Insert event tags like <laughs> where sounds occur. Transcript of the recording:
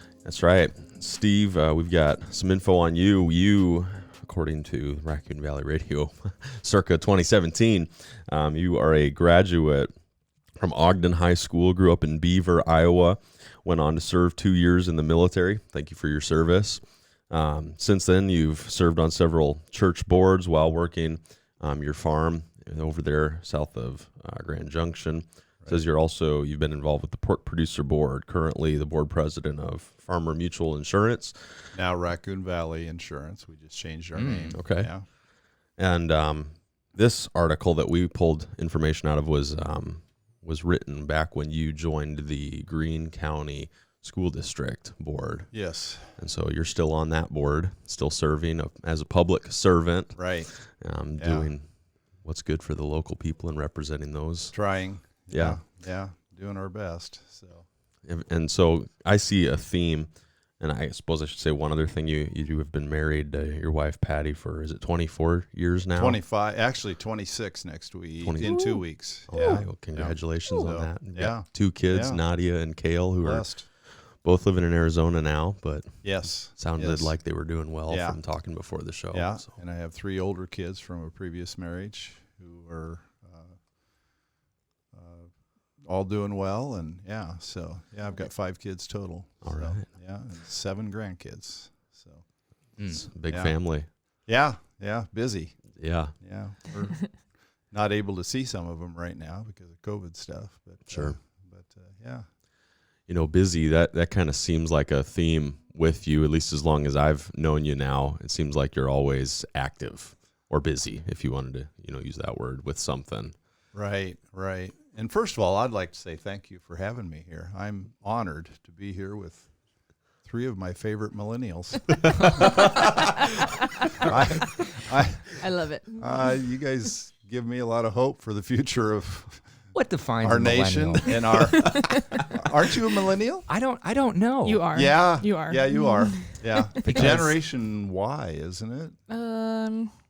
That's right. Steve, uh, we've got some info on you. You, according to Raccoon Valley Radio, <laughs> circa 2017, um, you are a graduate from Ogden High School, grew up in Beaver, Iowa, went on to serve two years in the military. Thank you for your service. Um, since then, you've served on several church boards while working um, your farm over there south of uh, Grand Junction. Says you're also you've been involved with the Pork Producer Board. Currently, the board president of Farmer Mutual Insurance. Now Raccoon Valley Insurance. We just changed our name. Hmm, okay. Yeah. And um, this article that we pulled information out of was um, was written back when you joined the Greene County School District Board, Yes. and so you're still on that board, still serving a, as a public servant, Right. um, Yeah. doing what's good for the local people and representing those. Trying. Yeah. Yeah. Doing our best. So And, and so I see a theme, and I suppose I should say one other thing. You you have been married to your wife Patty for is it 24 years now? 25, actually 26 next week 20. in two weeks. Oh, yeah. well, congratulations on So, that. You've got yeah. Two kids, Yeah. Nadia and Kale, who are Blessed. both living in Arizona now, but Yes. sounded Yes. like they were doing well Yeah. from talking before the show. yeah. So, And I have three older kids from a previous marriage who are uh, uh, all doing well. And yeah. So yeah, I've got five kids total. All so, right. Yeah. And seven grandkids. So it's a big Mm. Yeah. family. yeah. Yeah. Busy. Yeah. <laughs> Yeah, we're not able to see some of them right now because of COVID stuff. But uh, Sure. but uh, yeah, You know, busy, that, that kind of seems like a theme with you, at least as long as I've known you now. It seems like you're always active or busy, if you wanted to, you know, use that word with something. right, right. And first of all, I'd like to say thank you for having me here. I'm honored to be here with three of my favorite millennials. I, I, I love it. <laughs> uh, you guys give me a lot of hope for the future of What defines our a nation millennial? and our. <laughs> Aren't you a millennial? I don't. I don't know. You are. Yeah, You are. Yeah, you are. Yeah, Because- Generation Y, isn't it? Um,